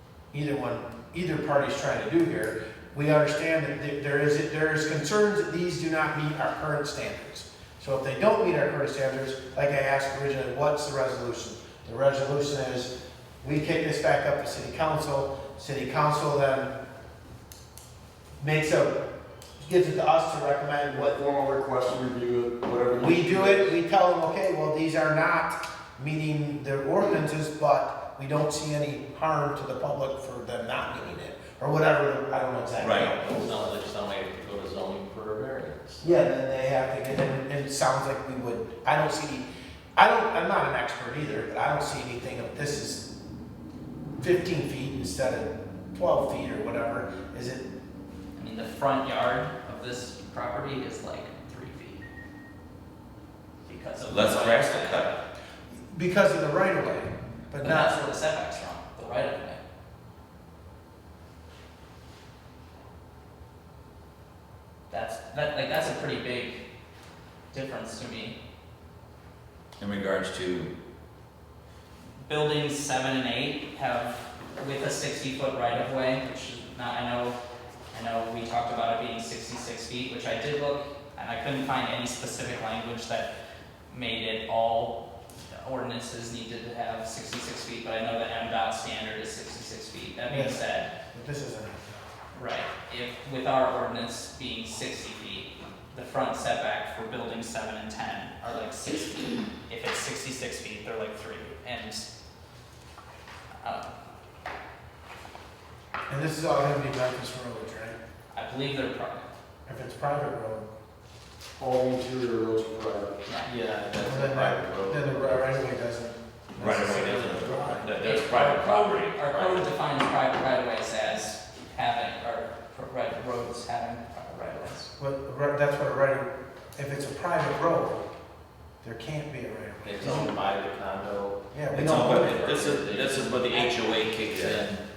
either one, either party's trying to do here. We understand that th- there is, there is concerns that these do not meet our current standards. So if they don't meet our current standards, like I asked originally, what's the resolution? The resolution is, we kick this back up to city council, city council then makes a gives it to us to recommend what, Formal request to review it, whatever. you- we do it, we tell them, okay, well, these are not meeting their ordinances, but we don't see any harm to the public for them not meeting it, or whatever, I don't know exactly. Right. No, there's no way to go to zoning for a variance. Yeah, then they have to get, and and it sounds like we would, I don't see, I don't, I'm not an expert either, but I don't see anything of this is fifteen feet instead of twelve feet or whatever, is it, I mean, the front yard of this property is like three feet. Because of. the let's way- grasp the cut. because of the right of way, but But not that's where the setback's from, the right of way. That's, that, like, that's a pretty big difference to me. in regards to Buildings seven and eight have, with a sixty-foot right-of-way, which is not, I know, I know we talked about it being sixty-six feet, which I did look, and I couldn't find any specific language that made it all ordinances needed to have sixty-six feet, but I know the MDOT standard is sixty-six feet. That being Yes. said, But this isn't. Right, if, with our ordinance being sixty feet, the front setback for buildings seven and ten are like six feet. If it's sixty-six feet, they're like three, and, uh, And this is all gonna be Memphis roads, right? I believe they're private, If it's private road, All interior roads are private. yeah. Yeah, that's Well, then a private then the road. right of way doesn't. right of way, Right. that's, that- that's private property. Our private. code defines private right of ways as having, or, pro- right, roads having private right of ways. But the right- that's what a right, of- if it's a private road, there can't be a right of way. It's owned by the condo. Yeah, we It's don't all, own it. but this is, this is where the HOA kicks in.